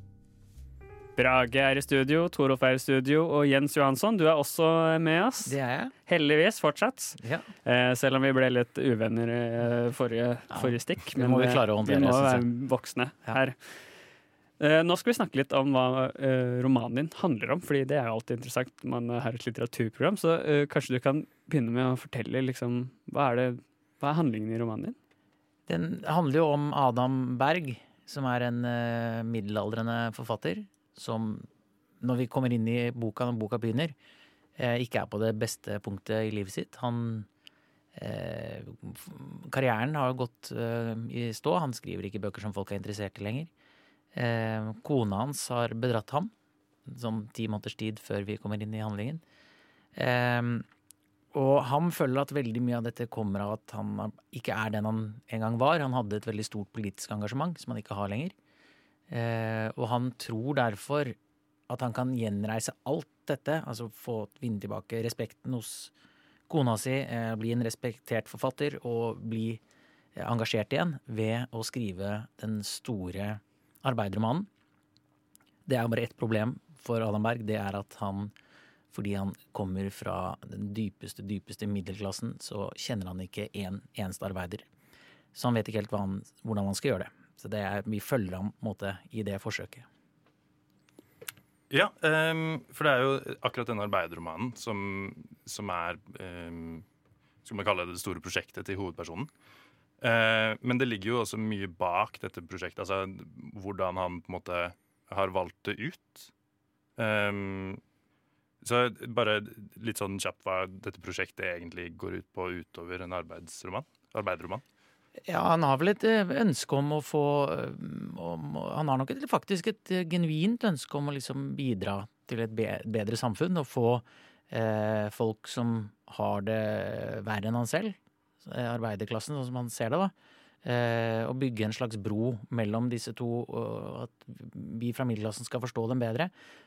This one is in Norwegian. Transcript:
Brage er i studio, Torolf er i studio, og Jens Johansson, du er også med oss. Det er jeg. Heldigvis fortsatt. Ja. Eh, selv om vi ble litt uvenner eh, forrige, Ja, forrige stikk. det må vi klare å håndtere, Vi må være voksne Ja. her. Eh, nå skal vi snakke litt om hva eh, romanen din handler om, fordi det er jo alltid interessant. Man har et litteraturprogram, så eh, kanskje du kan begynne med å fortelle liksom, hva, er det, hva er handlingen i romanen din? Den handler jo om Adam Berg, som er en eh, middelaldrende forfatter, som når vi kommer inn i boka når boka begynner, eh, ikke er på det beste punktet i livet sitt. Han eh, Karrieren har gått eh, i stå. Han skriver ikke bøker som folk er interessert i lenger. Eh, kona hans har bedratt ham, sånn ti måneders tid før vi kommer inn i handlingen. Eh, og han føler at veldig mye av dette kommer av at han ikke er den han en gang var. Han hadde et veldig stort politisk engasjement som han ikke har lenger. Eh, og han tror derfor at han kan gjenreise alt dette, altså få vinne tilbake respekten hos kona si, eh, bli en respektert forfatter og bli eh, engasjert igjen ved å skrive den store arbeiderromanen. Det er bare ett problem for Adam Berg. Det er at han, fordi han kommer fra den dypeste, dypeste middelklassen, så kjenner han ikke en eneste arbeider. Så han vet ikke helt han, hvordan han skal gjøre det. Så det er, vi følger ham måte i det forsøket. Ja, um, for det er jo akkurat denne arbeiderromanen som, som er um, Skal man kalle det det store prosjektet til hovedpersonen. Eh, men det ligger jo også mye bak dette prosjektet. Altså hvordan han på en måte har valgt det ut. Um, så bare litt sånn kjapt hva dette prosjektet egentlig går ut på utover en arbeidsroman. Arbeiderroman. Ja, han har vel et eh, ønske om å få eh, om, Han har nok et, faktisk et genuint ønske om å liksom bidra til et bedre samfunn og få eh, folk som har det verre enn han selv, arbeiderklassen, sånn som han ser det, da, Eh, og bygge en slags bro mellom disse to, og at vi fra middelklassen skal forstå dem bedre.